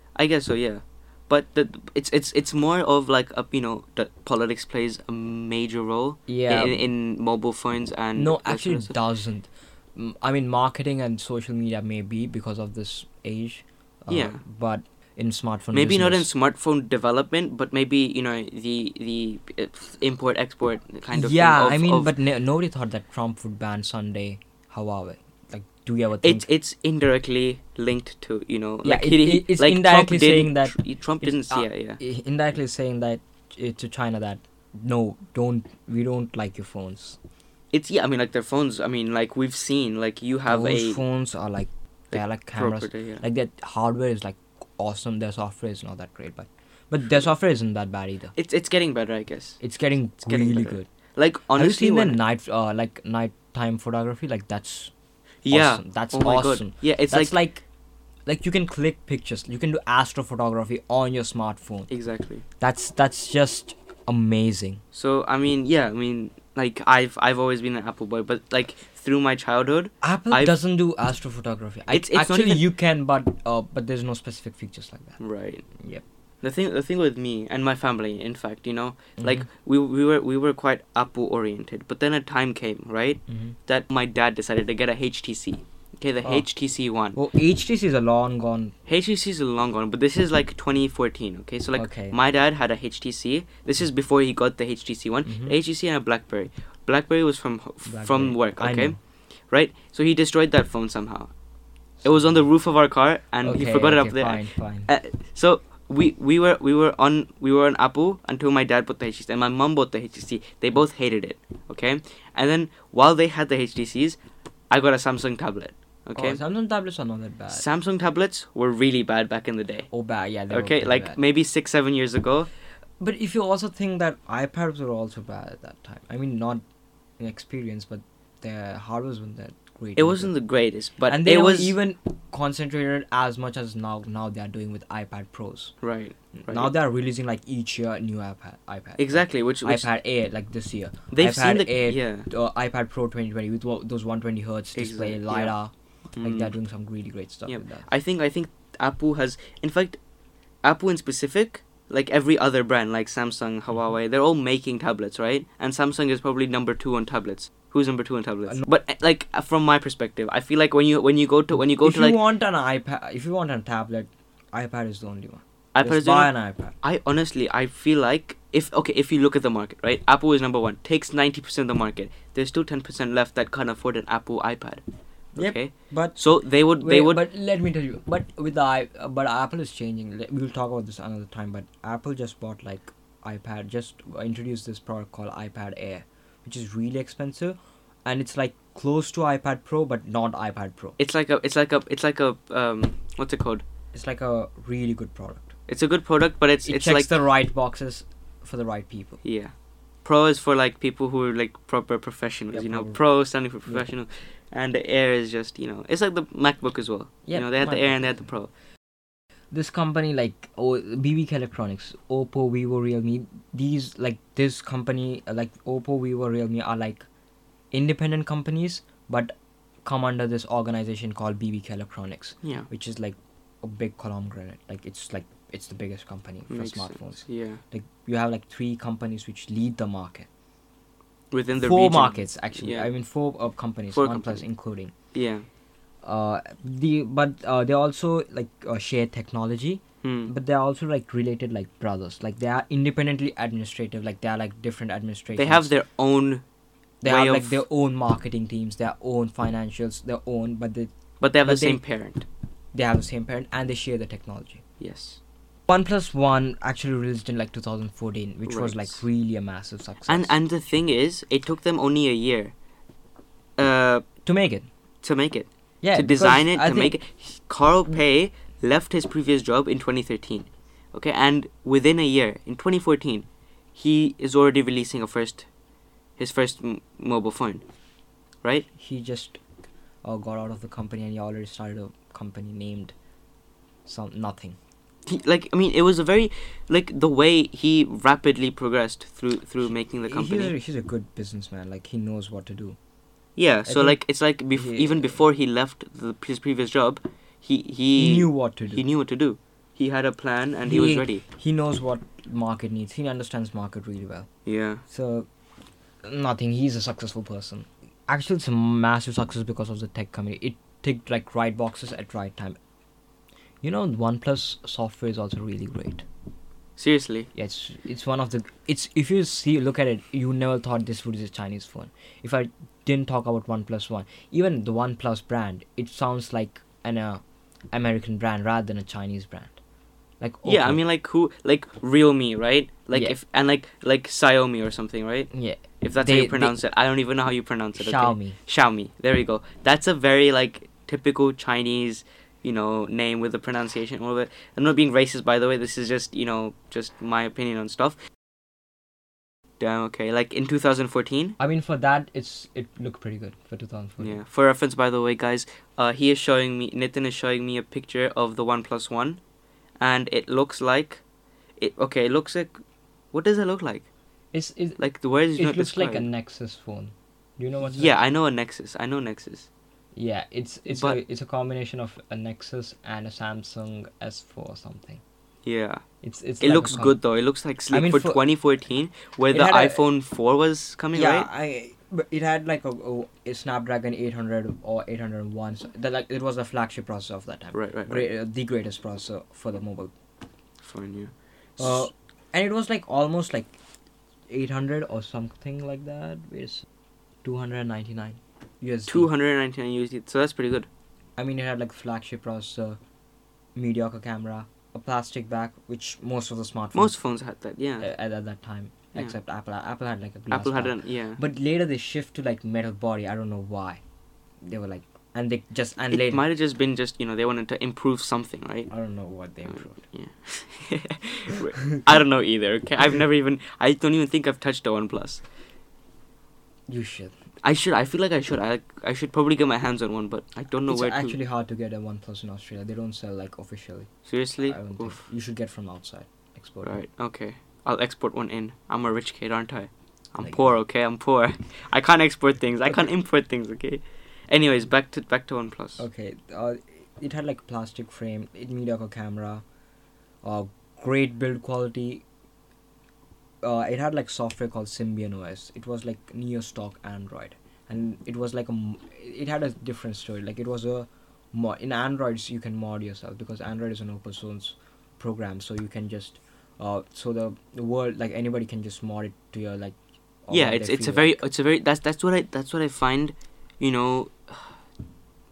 I guess so, yeah. But the, it's it's it's more of like a, you know the politics plays a major role Yeah. in, in mobile phones and no, that actually sort of it stuff. doesn't. Mm, I mean, marketing and social media may be because of this age. Uh, Yeah. But in smartphone. maybe not in business- smartphone development, but maybe you know the the import export kind of thing yeah, of- I mean, of- but ne- nobody thought that Trump would ban Sunday Huawei. Like, do you ever think? it's it's indirectly linked to you know Yeah, like it- he- he- it- it's like indirectly Trump didn't saying that tr- he- Trump it's- didn't uh, yeah yeah i- indirectly saying that uh, to China that no, don't we don't like your phones. it's yeah I mean like their phones I mean like we've seen like you have Those a phones are like they're like cameras. property, yeah. Like their hardware is like awesome. Their software is not that great, but but their software isn't that bad either. it's it's getting better I guess It's getting getting really better. good. like honestly Have you seen when the night uh, like nighttime photography? Like that's yeah awesome. That's oh my God. awesome. yeah it's It's like that's like, like you can click pictures. You can do astrophotography on your smartphone. Exactly. That's that's just amazing. So I mean, yeah, I mean, like I've I've always been an Apple boy, but like through my childhood, Apple I've- doesn't do astrophotography. I- It's- it's not actually even- you can, but uh, but there's no specific features like that. right. Yep. The thing the thing with me and my family, in fact, you know, like Mhm. we we were we were quite Apple oriented, but then a time came, right, Mhm. that my dad decided to get a HTC. Okay, the Oh. HTC one. Well, HTC is a long gone. HTC is a long one, but this is like 2014. Okay, so like Okay. my dad had a HTC. This is before he got the HTC one. Mhm. HTC and a BlackBerry. BlackBerry was from BlackBerry. from work. I Okay, know. right. So he destroyed that phone somehow. It was on the roof of our car, and he Okay, forgot it okay, up there. Fine, fine. Uh, so we we were we were on we were on Apple until my dad bought the HTC and my mom bought the HTC. They both hated it. Okay, and then while they had the HTCs, I got a Samsung tablet. Okay, Oh, Samsung tablets are not that bad. Samsung tablets were really bad back in the day. oh, bad. Yeah. they were Okay, pretty like bad. maybe six, seven years ago. But if you also think that iPads were also bad at that time, I mean, not in experience, but their hardware wasn't that great. It either. wasn't the greatest, but and they it never was even concentrated as much as now. Now they are doing with iPad Pros. right. Right. Now they are releasing like each year new iPad. iPad. Exactly, which, Like, which iPad Air like this year. they've iPad seen the Air, yeah. Uh, iPad Pro 2020 with wo- those 120 hertz display, Exact- yeah. lidar. Like they're Mm. doing some really great stuff Yeah. with that. I think I think Apple has in fact Apple in specific like every other brand like Samsung, Mm-hmm. Huawei, they're all making tablets, right? And Samsung is probably number 2 on tablets. Who's number 2 on tablets? no- But uh, like uh, from my perspective, I feel like when you when you go to when you go if to you like want an iPad, if you want a tablet, iPad is the only one. iPad, Just is doing buy it- an iPad. I honestly I feel like if okay, if you look at the market, right? Apple is number 1, takes 90% of the market. There's still 10% left that can't afford an Apple iPad. Yep. Okay. But So they would wait, they would But let me tell you. But with the i, uh, but Apple is changing. Let- We'll talk about this another time. But Apple just bought like iPad. Just introduced this product called iPad Air, which is really expensive, and it's like close to iPad Pro, but not iPad Pro. it's like a it's like a it's like a um what's it called? It's like a really good product. It's a good product, but it's It it's checks like the right boxes for the right people. yeah. Pro is for like people who are like proper professionals, Yeah, you know. proper- Pro standing for Yeah. professional, and the Air is just you know it's like the MacBook as well. Yeah, you know they had the MacBook Air and they is had the it. Pro. this company like oh, BBK Electronics, Oppo, Vivo, Realme, these like this company uh, like Oppo, Vivo, Realme are like independent companies but come under this organization called BBK Electronics, Yeah, which is like a big conglomerate. Like it's like it's the biggest company for makes smartphones. sense. Yeah, Like you have like three companies which lead the market. within the four region. markets actually. Yeah. I mean four uh, companies, Four OnePlus companies. including. Yeah, Uh, the but uh, they also like uh, share technology Hmm. but they're also like related like brothers like they are independently administrative like they are like different administrations they have their own. they way have like of- their own marketing teams their own financials their own but they But they have but the same they- parent. they have the same parent and they share the technology Yes, OnePlus One actually released in like 2014 which was Right. like really a massive success and and the thing is, it took them only a year. Uh, to make it to make it. yeah to because design it, I to think make it. Carl Pei left his previous job in 2013. Okay, and within a year, in 2014, he is already releasing a first, his first m- mobile phone, right? he just uh, got out of the company and he already started a company named some nothing He, like I mean, it was a very, like the way he rapidly progressed through through making the He's a, company. he's a good businessman like he knows what to do Yeah, so think like it's like bef- he- even before he left the, his previous job, he he he, knew what to do he knew what to do. He had a plan and he, was ready. He knows what market needs. He understands market really well. Yeah, So, nothing. He's a successful person. Actually, it's a massive success because of the tech company. It ticked like right boxes at right time. You know, OnePlus software is also really great. seriously. Yeah, it's it's one of the it's if you see look at it, you never thought this would be a Chinese phone. If I didn't talk about OnePlus One, even the OnePlus brand, it sounds like an uh, American brand rather than a Chinese brand. Like Yeah, I Oppo. mean like who like Realme, right? Like Yeah. if and like like Xiaomi or something, right? yeah, If that's They- how they- you pronounce it. I don't even know how you pronounce it. okay? Xiaomi. Xiaomi. There you go. That's a very like typical Chinese, you know, name with the pronunciation all of it. I'm not being racist by the way, this is just, you know, just my opinion on stuff. Damn okay. Like in two thousand fourteen. I mean, for that, it's it looked pretty good for 2014. Yeah. For reference by the way, guys, uh he is showing me Nathan is showing me a picture of the one plus one and it looks like it okay, it looks like what does it look like? It's it, Like the words is it not looks like a described. Nexus phone. Do you know what? yeah, I know a Nexus. I know Nexus. yeah. It's it's But- a, it's a combination of a Nexus and a Samsung S4 or something. Yeah, It's it's. it like a looks com- good though. It looks like sleek mean, for, for- 2014, where It the had a- iPhone 4 was coming, yeah, right? I. But it had like a, a, a Snapdragon 800 or 801. So that like it was the flagship processor of that time. Right, right, right. Great, uh, the greatest processor for the mobile. Fine, yeah. Uh, and it was like almost like 800 or something like that. It's 299 USD. 299 USD. So that's pretty good. I mean, it had like flagship processor, mediocre camera, a plastic back, which most of the smartphones Most phones had that. uh, Yeah. at, at that time, Yeah. except Apple. Apple had like a glass Apple had back. an yeah. But later they shift to like metal body. I don't know why. They were like, and they just and it later might have just been just you know they wanted to improve something, right? I don't know what they Uh, improved. Yeah. I don't know either. Okay, I've never even. I don't even think I've touched a OnePlus. You should. I should. I feel like I should. I I should probably get my hands on one, but I don't know it's where actually hard to get a OnePlus in Australia. They don't sell like officially. to. Seriously. I don't think. Oof. You should get from outside. Export. Right. Okay. I'll export one in. I'm a rich kid, aren't I? I'm Like- poor. Okay. I'm poor. I can't export things. I can't import things. Okay. Anyways, back to back to OnePlus. Okay. Uh, it had like plastic frame, it mediocre camera, uh, great build quality. Uh, it had like software called Symbian OS. It was like near stock Android, and it was like a. m- It had a different story. Like it was a, mo- in Androids you can mod yourself because Android is an open source program, so you can just, uh, so the, the world like anybody can just mod it to your like. or yeah what it's they it's a feel very oh, like. it's a very that's that's what i that's what i find you know